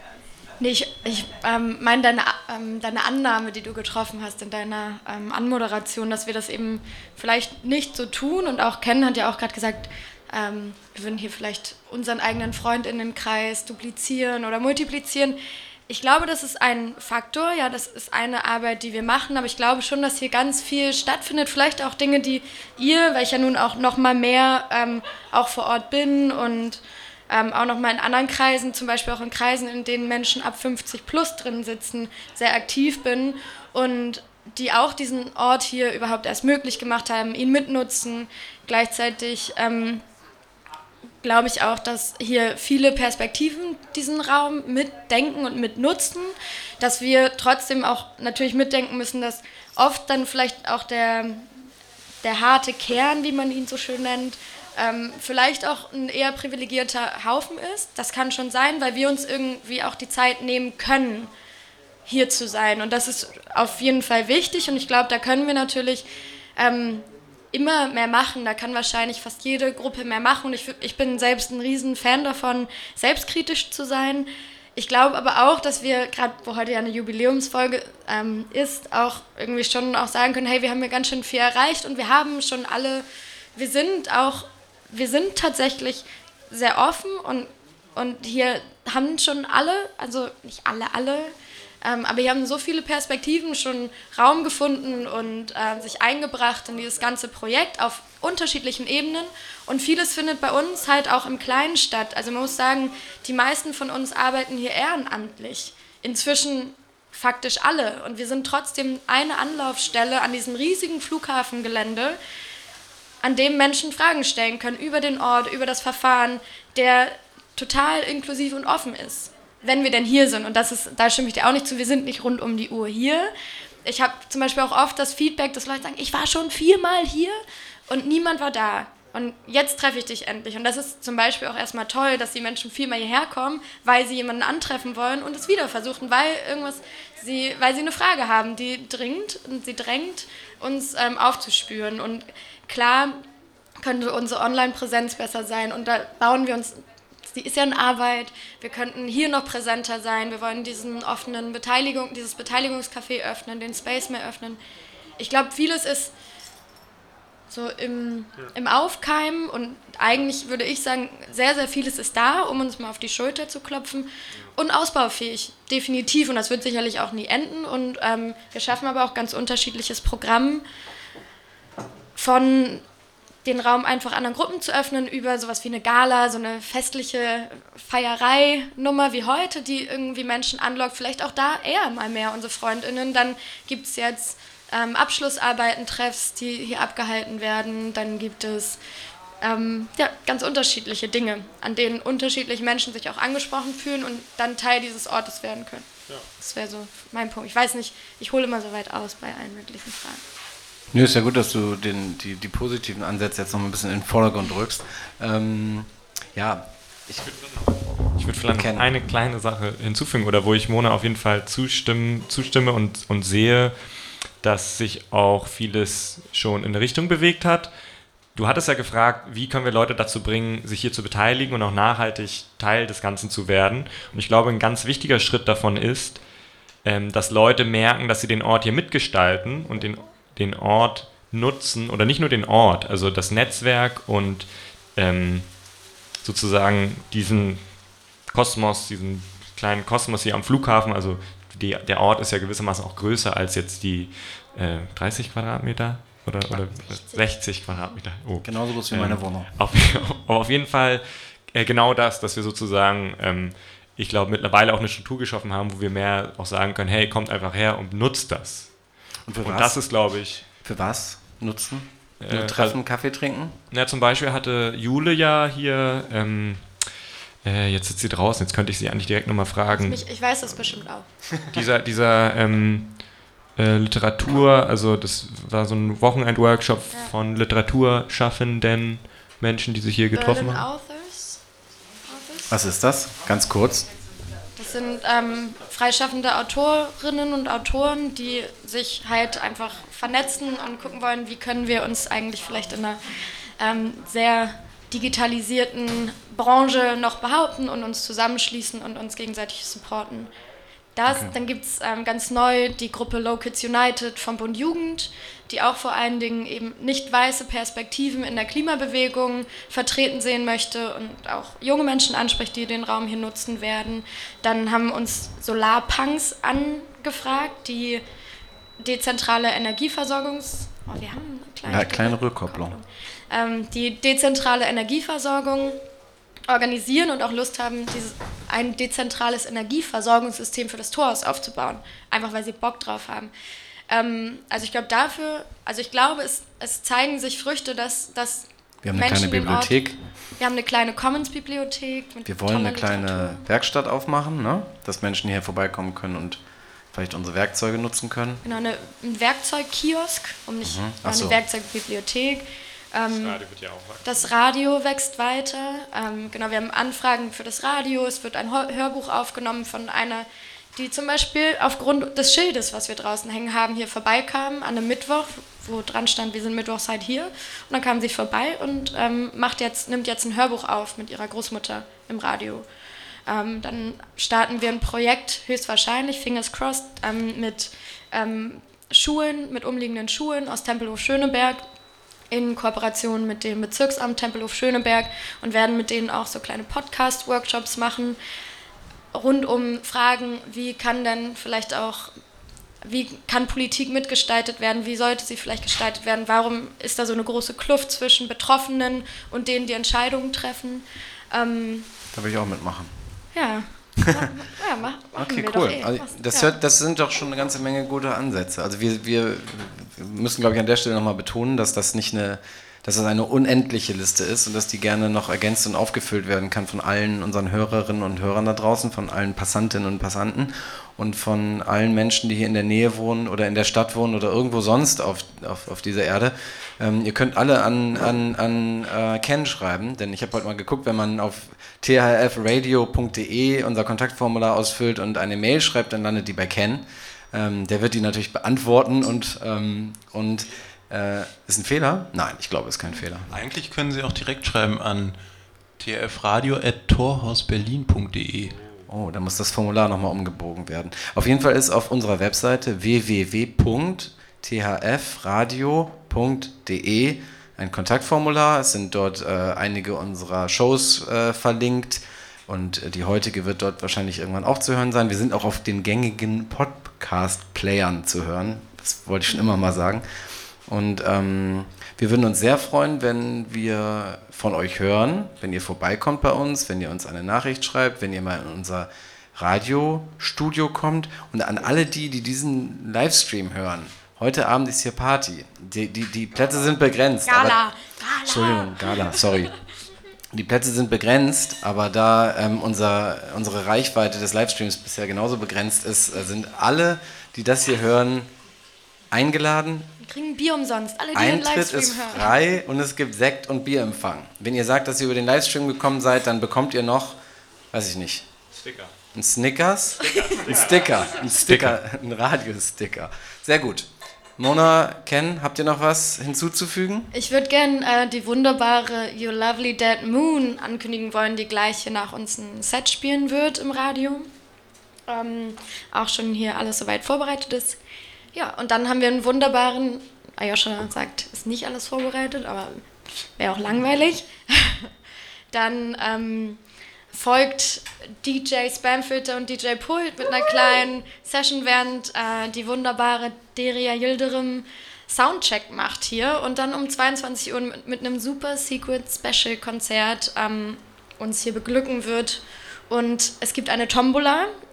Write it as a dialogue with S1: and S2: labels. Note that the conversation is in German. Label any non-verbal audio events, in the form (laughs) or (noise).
S1: Nee, ich, ich ähm, meine deine, ähm, deine Annahme, die du getroffen hast in deiner ähm, Anmoderation, dass wir das eben vielleicht nicht so tun und auch Ken hat ja auch gerade gesagt, ähm, wir würden hier vielleicht unseren eigenen Freundinnenkreis duplizieren oder multiplizieren. Ich glaube, das ist ein Faktor, ja, das ist eine Arbeit, die wir machen, aber ich glaube schon, dass hier ganz viel stattfindet. Vielleicht auch Dinge, die ihr, weil ich ja nun auch noch mal mehr ähm, auch vor Ort bin und ähm, auch noch mal in anderen Kreisen, zum Beispiel auch in Kreisen, in denen Menschen ab 50 plus drin sitzen, sehr aktiv bin und die auch diesen Ort hier überhaupt erst möglich gemacht haben, ihn mitnutzen, gleichzeitig ähm, glaube ich auch, dass hier viele Perspektiven diesen Raum mitdenken und mitnutzen, dass wir trotzdem auch natürlich mitdenken müssen, dass oft dann vielleicht auch der, der harte Kern, wie man ihn so schön nennt, ähm, vielleicht auch ein eher privilegierter Haufen ist. Das kann schon sein, weil wir uns irgendwie auch die Zeit nehmen können, hier zu sein. Und das ist auf jeden Fall wichtig und ich glaube, da können wir natürlich ähm, immer mehr machen. Da kann wahrscheinlich fast jede Gruppe mehr machen. Und ich, ich bin selbst ein riesen Fan davon, selbstkritisch zu sein. Ich glaube aber auch, dass wir, gerade wo heute ja eine Jubiläumsfolge ähm, ist, auch irgendwie schon auch sagen können, hey, wir haben ja ganz schön viel erreicht und wir haben schon alle, wir sind auch, wir sind tatsächlich sehr offen und, und hier haben schon alle, also nicht alle, alle, ähm, aber hier haben so viele Perspektiven schon Raum gefunden und äh, sich eingebracht in dieses ganze Projekt auf unterschiedlichen Ebenen. Und vieles findet bei uns halt auch im Kleinen statt. Also man muss sagen, die meisten von uns arbeiten hier ehrenamtlich. Inzwischen faktisch alle. Und wir sind trotzdem eine Anlaufstelle an diesem riesigen Flughafengelände, an dem Menschen Fragen stellen können über den Ort, über das Verfahren, der total inklusiv und offen ist wenn wir denn hier sind. Und das ist, da stimme ich dir auch nicht zu, wir sind nicht rund um die Uhr hier. Ich habe zum Beispiel auch oft das Feedback, dass Leute sagen, ich war schon viermal hier und niemand war da. Und jetzt treffe ich dich endlich. Und das ist zum Beispiel auch erstmal toll, dass die Menschen viermal hierher kommen, weil sie jemanden antreffen wollen und es wieder versuchen, weil irgendwas sie, weil sie eine Frage haben, die dringt und sie drängt, uns ähm, aufzuspüren. Und klar könnte unsere Online-Präsenz besser sein und da bauen wir uns die ist ja in Arbeit. Wir könnten hier noch präsenter sein. Wir wollen diesen offenen Beteiligung, dieses Beteiligungscafé öffnen, den Space mehr öffnen. Ich glaube, vieles ist so im, im Aufkeimen und eigentlich würde ich sagen, sehr, sehr vieles ist da, um uns mal auf die Schulter zu klopfen und ausbaufähig, definitiv. Und das wird sicherlich auch nie enden. Und ähm, wir schaffen aber auch ganz unterschiedliches Programm von den Raum einfach anderen Gruppen zu öffnen über sowas wie eine Gala, so eine festliche Feierei-Nummer wie heute, die irgendwie Menschen anlockt. Vielleicht auch da eher mal mehr unsere Freundinnen. Dann gibt es jetzt ähm, Abschlussarbeiten, Treffs, die hier abgehalten werden. Dann gibt es ähm, ja, ganz unterschiedliche Dinge, an denen unterschiedliche Menschen sich auch angesprochen fühlen und dann Teil dieses Ortes werden können. Ja. Das wäre so mein Punkt. Ich weiß nicht, ich hole immer so weit aus bei allen möglichen Fragen.
S2: Nö, ist ja gut, dass du den, die, die positiven Ansätze jetzt noch ein bisschen in den Vordergrund drückst. Ähm, ja, ich.
S3: Ich würde vielleicht noch eine kleine Sache hinzufügen oder wo ich Mona auf jeden Fall zustimme, zustimme und, und sehe, dass sich auch vieles schon in eine Richtung bewegt hat. Du hattest ja gefragt, wie können wir Leute dazu bringen, sich hier zu beteiligen und auch nachhaltig Teil des Ganzen zu werden. Und ich glaube, ein ganz wichtiger Schritt davon ist, ähm, dass Leute merken, dass sie den Ort hier mitgestalten und den, den Ort nutzen oder nicht nur den Ort, also das Netzwerk und ähm, sozusagen diesen Kosmos, diesen kleinen Kosmos hier am Flughafen, also die, der Ort ist ja gewissermaßen auch größer als jetzt die äh, 30 Quadratmeter oder, oder 60 Quadratmeter. Oh.
S2: Genauso groß wie meine Wohnung.
S3: Auf, (laughs) aber auf jeden Fall äh, genau das, dass wir sozusagen, ähm, ich glaube, mittlerweile auch eine Struktur geschaffen haben, wo wir mehr auch sagen können, hey, kommt einfach her und nutzt das.
S2: Und für
S3: Und
S2: was?
S3: das ist, glaube ich,
S2: für was nutzen?
S3: Äh,
S2: Nur treffen, Kaffee trinken?
S3: Ja, zum Beispiel hatte Jule ja hier, ähm, äh, jetzt sitzt sie draußen, jetzt könnte ich sie eigentlich direkt nochmal fragen.
S1: Ich, ich weiß das bestimmt auch. (laughs)
S3: Dieser, dieser ähm, äh, Literatur, also das war so ein Wochenend-Workshop
S1: Ja.
S3: von Literaturschaffenden Menschen, die sich hier getroffen
S1: Berlin
S3: haben.
S1: Authors. Authors.
S2: Was ist das? Ganz kurz.
S1: Das sind ähm, freischaffende Autorinnen und Autoren, die sich halt einfach vernetzen und gucken wollen, wie können wir uns eigentlich vielleicht in einer ähm, sehr digitalisierten Branche noch behaupten und uns zusammenschließen und uns gegenseitig supporten. Das, Dann gibt es ähm, ganz neu die Gruppe Low Kids United vom Bund Jugend, die auch vor allen Dingen eben nicht weiße Perspektiven in der Klimabewegung vertreten sehen möchte und auch junge Menschen anspricht, die den Raum hier nutzen werden. Dann haben uns Solarpunks angefragt, die dezentrale Energieversorgungs... Oh, wir haben eine kleine,
S2: Ja, kleine Rückkopplung.
S1: ähm, die dezentrale Energieversorgung organisieren und auch Lust haben, dieses, ein dezentrales Energieversorgungssystem für das Torhaus aufzubauen. Einfach weil sie Bock drauf haben. Ähm, also ich glaube dafür, also ich glaube, es, es zeigen sich Früchte, dass, dass
S2: Wir haben eine
S1: Menschen
S2: kleine
S1: den Ort-
S2: Bibliothek.
S1: wir haben eine kleine Commons-Bibliothek.
S2: Wir wollen eine kleine
S1: Literatur.
S2: Werkstatt aufmachen, ne? dass Menschen hier vorbeikommen können und vielleicht unsere Werkzeuge nutzen können.
S1: Genau, eine, ein Werkzeugkiosk, um nicht
S2: Mhm.
S1: Eine
S2: so.
S1: Werkzeugbibliothek. Ähm,
S3: Radio wird ja auch wachsen.
S1: Das Radio wächst weiter. Ähm, genau, wir haben Anfragen für das Radio. Es wird ein Hör- Hörbuch aufgenommen von einer, die zum Beispiel aufgrund des Schildes, was wir draußen hängen haben, hier vorbeikam an einem Mittwoch, wo dran stand, wir sind Mittwochs halt hier. Und dann kam sie vorbei und ähm, macht jetzt, nimmt jetzt ein Hörbuch auf mit ihrer Großmutter im Radio. Ähm, dann starten wir ein Projekt, höchstwahrscheinlich, fingers crossed, ähm, mit ähm, Schulen, mit umliegenden Schulen aus Tempelhof Schöneberg in Kooperation mit dem Bezirksamt Tempelhof Schöneberg und werden mit denen auch so kleine Podcast-Workshops machen, rund um Fragen, wie kann denn vielleicht auch, wie kann Politik mitgestaltet werden, wie sollte sie vielleicht gestaltet werden, warum ist da so eine große Kluft zwischen Betroffenen und denen, die Entscheidungen treffen. Ähm,
S2: Da will ich auch mitmachen.
S1: ja, (laughs) ja, mach, machen
S2: Okay,
S1: wir
S2: cool.
S1: eh.
S2: Also das, hört, das sind doch schon eine ganze Menge gute Ansätze. Also wir, wir müssen, glaube ich, an der Stelle nochmal betonen, dass das nicht eine, dass das eine unendliche Liste ist und dass die gerne noch ergänzt und aufgefüllt werden kann von allen unseren Hörerinnen und Hörern da draußen, von allen Passantinnen und Passanten und von allen Menschen, die hier in der Nähe wohnen oder in der Stadt wohnen oder irgendwo sonst auf, auf, auf dieser Erde. Ähm, ihr könnt alle an, an, an äh, Ken schreiben, denn ich habe heute mal geguckt, wenn man auf thfradio.de unser Kontaktformular ausfüllt und eine Mail schreibt, dann landet die bei Ken. Ähm, der wird die natürlich beantworten und, ähm, und äh, ist ein Fehler? Nein, ich glaube, es ist kein Fehler.
S4: Eigentlich können Sie auch direkt schreiben an trfradio.torhausberlin.de.
S2: Oh, da muss das Formular nochmal umgebogen werden. Auf jeden Fall ist auf unserer Webseite www.thfradio.de ein Kontaktformular. Es sind dort äh, einige unserer Shows äh, verlinkt und äh, die heutige wird dort wahrscheinlich irgendwann auch zu hören sein. Wir sind auch auf den gängigen Podcast-Playern zu hören. Das wollte ich schon immer mal sagen. Und ähm, wir würden uns sehr freuen, wenn wir von euch hören, wenn ihr vorbeikommt bei uns, wenn ihr uns eine Nachricht schreibt, wenn ihr mal in unser Radiostudio kommt und an alle die, die diesen Livestream hören. Heute Abend ist hier Party. Die, die, die Plätze sind begrenzt. aber-
S1: Gala, Gala.
S2: Entschuldigung, Gala, sorry. Die Plätze sind begrenzt, aber da ähm, unser, unsere Reichweite des Livestreams bisher genauso begrenzt ist, äh, sind alle, die das hier hören, eingeladen.
S1: Kriegen Bier umsonst, alle, die den
S2: Eintritt
S1: Livestream
S2: ist
S1: hören.
S2: frei und es gibt Sekt und Bierempfang. Wenn ihr sagt, dass ihr über den Livestream gekommen seid, dann bekommt ihr noch weiß ich nicht,
S3: Sticker.
S2: ein Snickers? Ein Sticker. Ein Sticker. Ein Radiosticker. Sehr gut. Mona, Ken, habt ihr noch was hinzuzufügen?
S1: Ich würde gern äh, die wunderbare You Lovely Dead Moon ankündigen wollen, die gleich hier nach uns ein Set spielen wird im Radio. Ähm, auch schon hier alles soweit vorbereitet ist. Ja, und dann haben wir einen wunderbaren, Ayosha sagt, ist nicht alles vorbereitet, aber wäre auch langweilig. (laughs) dann ähm, folgt DJ Spamfilter und DJ Pult mit einer kleinen Session, während äh, die wunderbare Deria Yildirim Soundcheck macht hier und dann um 22 Uhr mit, mit einem super Secret Special Konzert ähm, uns hier beglücken wird. Und es gibt eine Tombola